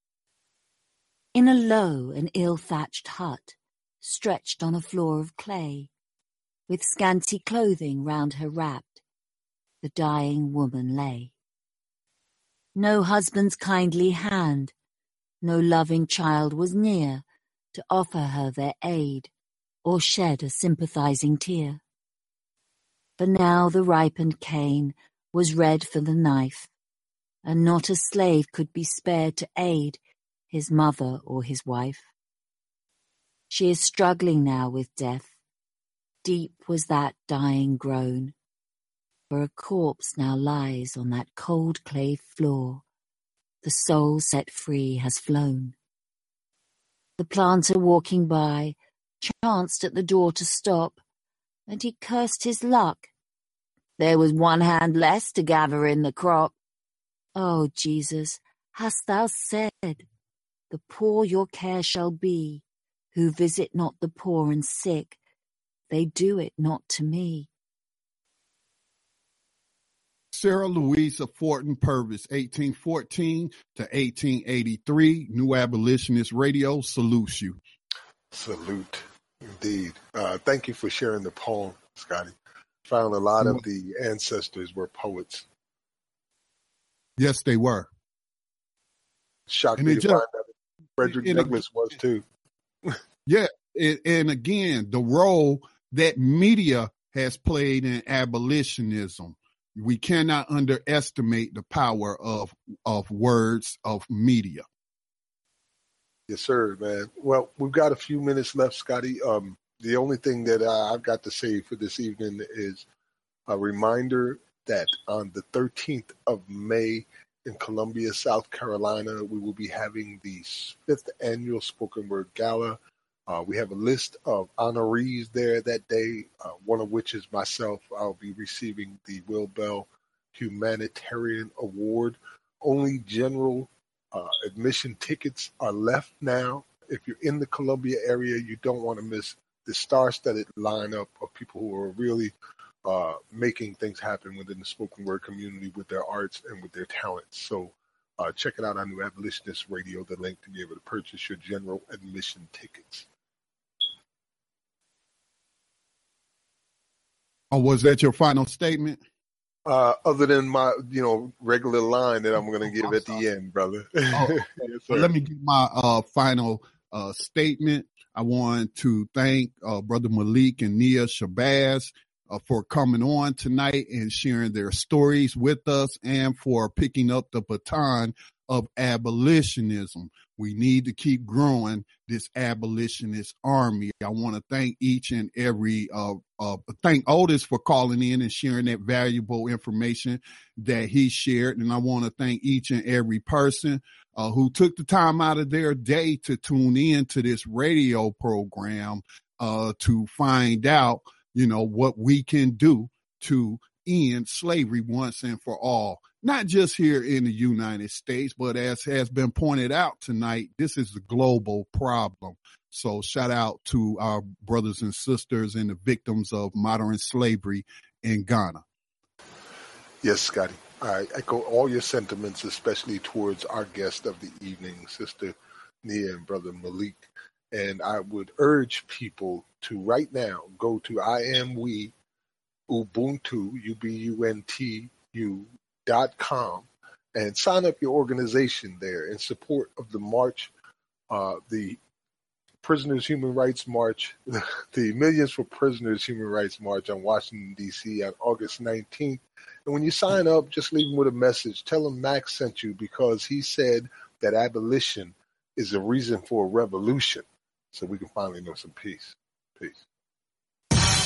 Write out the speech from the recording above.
In a low and ill-thatched hut, stretched on a floor of clay, with scanty clothing round her wrapped, the dying woman lay. No husband's kindly hand, no loving child was near to offer her their aid or shed a sympathizing tear. For now the ripened cane was red for the knife, and not a slave could be spared to aid his mother or his wife. She is struggling now with death. Deep was that dying groan for a corpse now lies on that cold clay floor. The soul set free has flown. The planter walking by chanced at the door to stop, and he cursed his luck. There was one hand less to gather in the crop. Oh, Jesus, hast thou said, The poor your care shall be, who visit not the poor and sick, they do it not to me. Sarah Louisa Forten Purvis, 1814 to 1883, New Abolitionist Radio salutes you. Salute, indeed. Uh, thank you for sharing the poem, Scotty. Found a lot of the ancestors were poets. Yes, they were. Shocked me to just, find that Frederick Douglass was too. yeah, and, and again, the role that media has played in abolitionism we cannot underestimate the power of of words of media. Yes, sir, man. Well, we've got a few minutes left, Scotty. Um, the only thing that I've got to say for this evening is a reminder that on the 13th of May in Columbia, South Carolina, we will be having the fifth annual Spoken Word Gala uh, we have a list of honorees there that day, uh, one of which is myself. I'll be receiving the Will Bell Humanitarian Award. Only general uh, admission tickets are left now. If you're in the Columbia area, you don't want to miss the star-studded lineup of people who are really uh, making things happen within the spoken word community with their arts and with their talents. So uh, check it out on New Abolitionist Radio, the link to be able to purchase your general admission tickets. Or was that your final statement? Uh, other than my, you know, regular line that I'm going to give at the end, brother. Oh, yes, let me give my uh, final uh, statement. I want to thank uh, Brother Malik and Nia Shabazz uh, for coming on tonight and sharing their stories with us and for picking up the baton of abolitionism. We need to keep growing this abolitionist army. I want to thank each and every, uh, uh, thank Otis for calling in and sharing that valuable information that he shared. And I want to thank each and every person uh, who took the time out of their day to tune in to this radio program uh, to find out, you know, what we can do to end slavery once and for all not just here in the United States, but as has been pointed out tonight, this is a global problem. So shout out to our brothers and sisters and the victims of modern slavery in Ghana. Yes, Scotty. I echo all your sentiments, especially towards our guest of the evening, Sister Nia and Brother Malik. And I would urge people to right now go to I am we Ubuntu, U B U N T U dot com and sign up your organization there in support of the march, uh, the Prisoners Human Rights March, the Millions for Prisoners Human Rights March on Washington, D.C. on August 19th. And when you sign up, just leave them with a message. Tell them Max sent you because he said that abolition is a reason for a revolution so we can finally know some peace. Peace.